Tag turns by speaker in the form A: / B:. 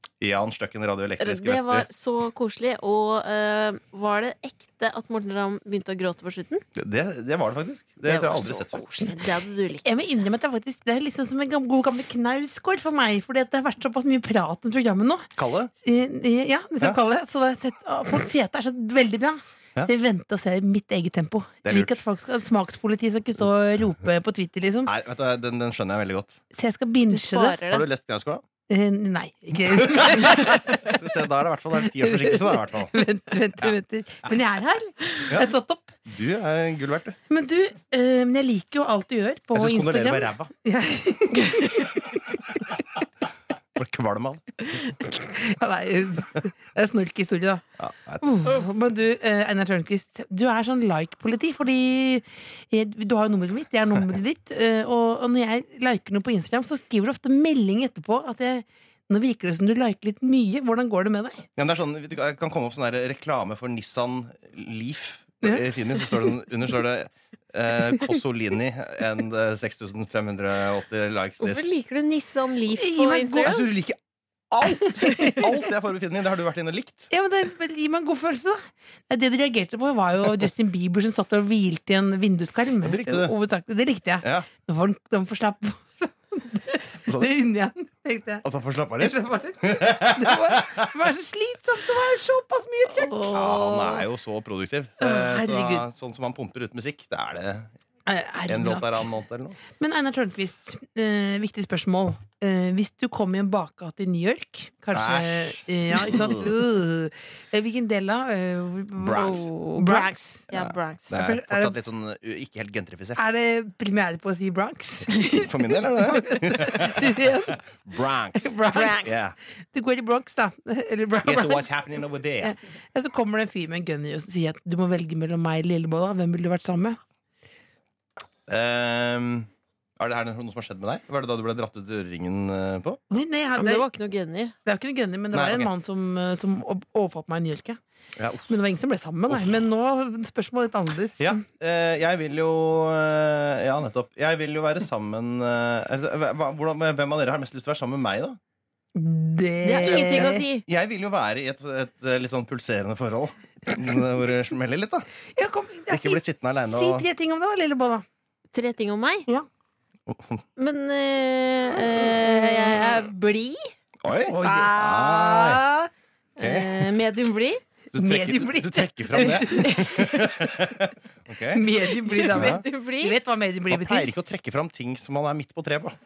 A: Jan Støkken, radioelektriske
B: Det var
A: Vestby.
B: så koselig. Og eh, var det ekte at Morten Ramm begynte å gråte på slutten?
A: Det, det var det faktisk. Det,
B: Det
A: tror
B: var
A: jeg aldri
B: så
A: sett før.
B: Det hadde du likt.
C: Jeg må innrømme at det er, faktisk, det er liksom som en gam- god gammel knausgård for meg, fordi at det har vært såpass mye prat om programmet nå.
A: Kalle?
C: Eh, eh, Ja, det skal
A: Ja.
C: jeg kalle det. Så jeg har sett, å, folk sier at det er så veldig bra.
A: Ja.
C: Så jeg venter og ser i mitt eget tempo.
A: Det er
C: Jeg
A: lurt.
C: liker at folk skal, Smakspolitiet skal ikke stå og rope på Twitter, liksom.
A: Nei, vet du, hva, den, den skjønner jeg veldig godt.
C: Så jeg skal
B: Du
C: binge det.
B: sparer
A: Har
B: det.
A: du lest Knausgård, da?
C: Eh, Nei, ikke
A: Skal vi se, da er det i hvert fall det er en tiårsforsinkelse. da, i hvert fall.
C: Vent, venter, venter. Men jeg er her. Jeg har stått opp.
A: Du er gull verdt, du.
C: Men du, eh, men jeg liker jo alt du gjør på
A: Jeg syns kondolerer med
C: Instagram.
A: ræva.
C: Ja,
A: Var kvalm av det.
C: nei, det er snork historie, da.
A: Ja, jeg vet.
C: Uh, Men du, eh, Einar Tørnquist, du er sånn like-politi, fordi jeg, du har jo nummeret mitt, jeg har nummeret ditt, eh, og, og når jeg liker noe på Instagram, så skriver du ofte melding etterpå at jeg nå virker det som du liker litt mye. Hvordan går det med deg?
A: Ja, men det er sånn, vet du hva, det kan komme opp sånn her reklame for Nissan Leaf. I Finland, så står det, sånn, under står det eh, Cosolini and eh, 6580 likes this.
B: Hvorfor liker du Nissan Leaf
C: Gi
B: sånn på
C: meg
B: Instagram?
A: Jeg tror du liker alt! Alt jeg får befinne meg i, det har du vært inne og likt.
C: Ja, men det, men Gi meg en god følelse, da. Nei, Det du reagerte på, var jo Justin Bieber som satt og hvilte i en vinduskarm.
A: Ja, det likte du.
C: Hovedsakelig. Det likte jeg.
A: Ja.
C: Nå får han, nå får slapp.
A: sa du?
C: Det unner jeg han, tenkte jeg.
A: At han får slappe av litt.
C: Det var, litt- det var, det var så slitsomt. Det var såpass mye trøkk.
A: Ja, han er jo så produktiv.
C: Å,
A: Eh, så,
C: herregud.
A: sånn som han pumper ut musikk, det er det
C: Nei,
A: en låt
C: herregud.
A: hver annen måned eller noe.
C: Men Einar Tørnquist, eh, viktig spørsmål. Eh, hvis du kom i en bakgate i New York, kanskje
A: Æsj.
C: eh, ja, ikke sant? Uh, eh, Hvilken del av eh,
A: Bronx.
C: oh, Bronx.
B: Ja, Bronx.
A: Det
C: for-
A: er
C: er
A: fortsatt litt sånn uh, ikke helt gentrifisert.
C: Er det premiere på å si Bronx?
A: For min del er det det.
C: Sier du igjen?
A: Bronx.
C: Bronx.
A: Yeah.
C: Du går i Bronx, da. Eller Bro-
A: Guess
C: Bronx.
A: what's happening over there?
C: Ja, så kommer det en fyr med en gunner og sier at du må velge mellom meg og Lillebolla. Hvem ville du vært sammen med?
A: Ehm, er det, er det noe som har skjedd med deg? Var det da du ble dratt ut ur ringen eh, på?
C: Nei, nei,
B: Ja, men
C: det,
B: det
C: var,
B: var ikke noe gunner.
C: det er jo ikke en gunner, men det
A: Nei,
C: var
A: ok.
C: en mann som, eh, som opp- overfalt meg i New York. ja.
A: Ja, uff.
C: Men det var ingen som ble sammen med meg. Men nå spørsmålet litt annerledes.
A: Ja, eh, jeg vil jo eh, Ja, nettopp. Jeg vil jo være sammen eh, eller, hva, hvordan, Hvem av dere har mest lyst til å være sammen med meg, da?
C: Det,
B: Det er ingenting å si!
A: Jeg vil jo være i et, et eh, litt sånn pulserende forhold. Hvor det smeller litt, da.
C: Ja, kom, ja, si,
A: Ikke bli sittende aleine
C: si
A: og
C: tre ting om det, da, Lillebolla.
B: Tre ting om meg.
C: Ja.
B: Men eh, eh, jeg er blid.
A: Oi!
B: Ah,
A: Ah, ok.
B: eh, medium blid.
A: Du trekker,
C: medieblikk.
A: du trekker fram det. Ok
C: Medium blir da.
A: Ja.
B: Medium
C: Du
B: blid.
C: vet hva medium blir
A: Man pleier
C: betyr?
A: ikke å trekke fram ting som man er midt på treet på.